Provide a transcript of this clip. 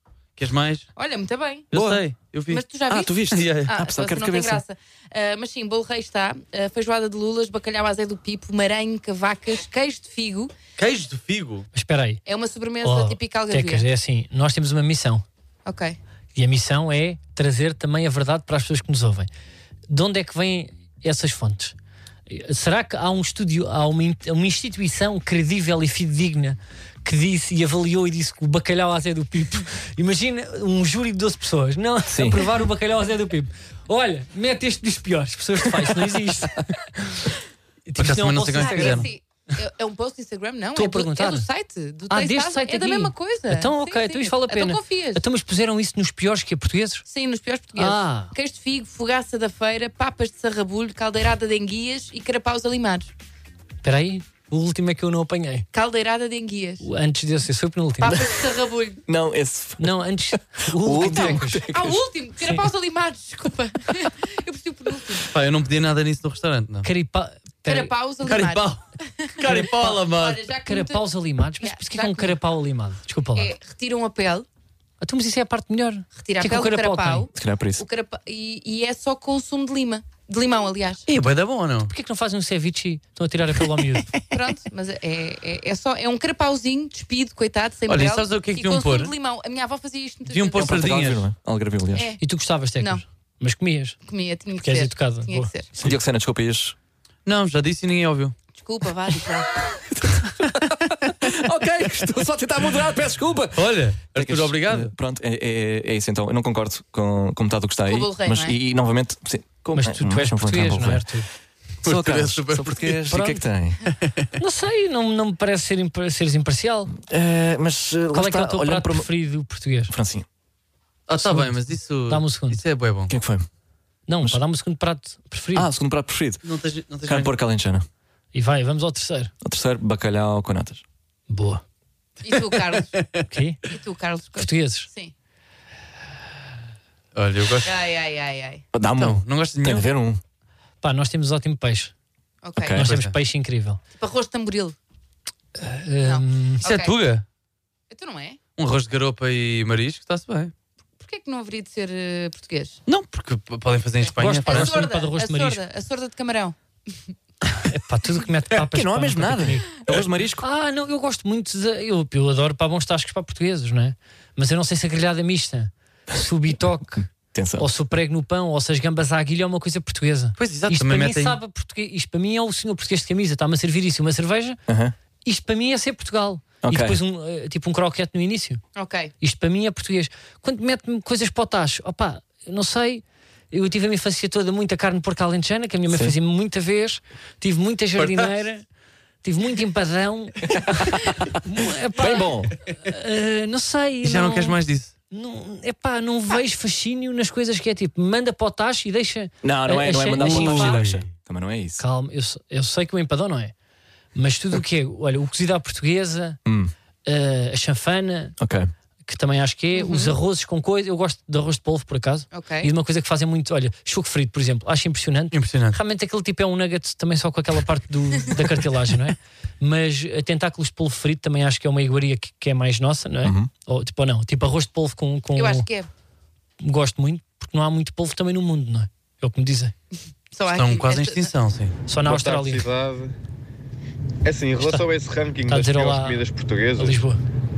Queres mais? Olha, muito bem. Eu Boa. sei, eu vi. Mas tu já Ah, viste? tu viste? Yeah, yeah. Ah, Ah, pessoal, então quero não tem cabeça. graça. Ah, mas sim, bolo rei está, ah, feijoada de lulas, bacalhau à Zé do Pipo, maranho, cavacas, queijo de figo. Queijo de figo? Mas espera aí. É uma sobremesa Oh, típica Tecas, algarvia. é assim, nós temos uma missão. Ok. E a missão é trazer também a verdade para as pessoas que nos ouvem. De onde é que vêm essas fontes? Será que há um estúdio, há uma, in- uma instituição credível e fidedigna que disse e avaliou e disse que o bacalhau à Zé do Pipo? Imagina um júri de 12 pessoas, não, Sim. aprovar o bacalhau à Zé do Pipo. Olha, mete este dos piores, pessoas que faz, não existe. Tipo, acaso isto não é um também não post sei como é que Instagram. fizeram. esse- é- é um post do Instagram, não? Estou é a perguntar. Do, é do site. Do Ah, Taste deste House. site É da aqui. mesma coisa. Então, Sim, ok, sim. então isto vale a pena. Então confias. Então, mas puseram isso nos piores que é portugueses? Sim, nos piores portugueses. Ah. Queijo de figo, fogaça da feira, papas de sarrabulho, caldeirada de enguias e carapaus alimados. Espera aí, o último é que eu não apanhei. Caldeirada de enguias. O- Antes desse, esse foi o penúltimo. Papas de sarrabulho. Não, esse. Não, antes. O último. Ah, o último, carapaus alimados, desculpa. Eu preciso o penúltimo. Pá, eu não pedi nada nisso no restaurante, não. Caripa... pera- Carapaus alimados. Caripau! Caripau, amado! Olha, já que Carapaus alimados? Mas Yeah, porquê já que é um comi. carapau alimado? Desculpa lá. muita- é, retiram a pele, Então, mas isso é a parte melhor. retiram O a que é que pele o do carapau carapau. tem? Se calhar é por isso. O carapa- e, e é só com o sumo de lima. De limão, aliás. E vai dar bom ou não? Porquê que não fazem um ceviche? Estão a tirar a pele ao miúdo. Pronto, mas é, é, é só é um carapauzinho despido, coitado, sem Olha, e pele. sabes o que é que e deviam com sumo pôr? de limão. A minha avó fazia isto muitas Deviam vezes. pôr Eu Prato de Algarve, sardinhas. não é? Algarve, aliás. É. E tu gostavas, Tecas? Não. Mas comias. comia, tinha que Porque és ser. educada. Tinha Boa. que ser. Diogo Sena, desculpa, ias. Não, já disse e ninguém ouviu. Desculpa, vá, diz lá. Ok, estou só a tentar moderar, peço desculpa. Olha, Tecas, Arthur, eh, obrigado. Pronto, é, é- é isso então. Eu não concordo com, com metade do que está aí. o bolo rei, mas, não é? e, e, novamente, sim, como- é? Mas tu, tu és Deixa-me perguntar português, ao bolo não é, rei. Arthur? Sou, Português, Carlos, super sou português. E o português. que é que tem? Não sei, não, não me parece ser impar- seres imparcial. Eh, mas eh, lá Qual é que está, é o teu olhando prato para o. preferido português? Francim, Ah, tá segundo. bem, mas isso. Dá-me um segundo. Isso é bué bom. quem é que foi? Não, pá, dá-me o segundo prato preferido. Ah, o segundo prato preferido. Não tens, não tens Carne porca alentejana. E vai, vamos ao terceiro. O terceiro, bacalhau com natas. Boa. E tu, Carlos? Ok? E tu, Carlos? Portugueses. Sim. Olha, eu gosto. Ai, ai, ai, ai. Dá-me Não, um. Então, não gosto de Tem nenhum. de ver um. É Pá, nós temos ótimo peixe. Ok. Ok. Nós Pois temos é. peixe incrível. Tipo arroz de tamboril. Hum, Isso é Ok. tuga? Então não é? Um arroz de garopa e marisco, está-se bem. Porquê é que não haveria de ser eh, português? Não, porque p- podem fazer em Espanha. Gosto, pá. gosto. A Parece um sorda, empada de arroz a de marisco. sorda, a sorda de camarão. Pá, tudo que mete papas. Que não há pá, mesmo nunca nada. comi. Arroz de marisco. Ah, não, eu gosto muito de. Eu, eu adoro para bons tascos para portugueses, não é? Mas eu não sei se a grelhada mista, se o bitoque, Atenção. ou se o prego no pão, ou se as gambas à aguilha é uma coisa portuguesa. Pois, exato, isto para também mim metem- sabe a português. Isto para mim é o senhor português de camisa, está-me a servir isso e uma cerveja. Aham. Isto para mim é ser Portugal. Ok. E depois um, eh, tipo um croquete no início. Ok. Isto para mim é português. Quando mete-me coisas para o tacho, opá, eu não sei. Eu tive a minha infância toda muita carne de porco alentejana, que a minha mãe fazia muita vez. Tive muita jardineira. Tive muito empadão. Epá, Bem bom. eh, não sei. E já não queres mais disso? Não, epá, não vejo fascínio nas coisas que é tipo, manda para o tacho e deixa. Não, não a- é, a não é che- mandar a para chinfar. uma baixa. Também não é isso. Calma, eu, se- eu sei que o empadão não é. Mas tudo o que é, olha, o cozido à portuguesa, Hum. eh, a chanfana, Ok. que também acho que é, os arrozes com coisa. Eu gosto de arroz de polvo, por acaso. Uhum. Ok. E de uma coisa que fazem muito, olha, choco frito, por exemplo, acho impressionante. Impressionante. Realmente aquele tipo é um nugget também só com aquela parte do- da cartilagem, não é? Mas eh, tentáculos de polvo frito também acho que é uma iguaria que, que é mais nossa, não é? Uhum. Ou, tipo, ou não, tipo arroz de polvo com. com Oh. Eu acho que é. Gosto muito, porque não há muito polvo também no mundo, não é? É o que me dizem. Só há Estão aqui. É quase em Esta- extinção, sim. Só na Boa Austrália, tarde, cidade. É assim, em relação a esse ranking está a das dizer piores olá comidas a portuguesas, Lisboa.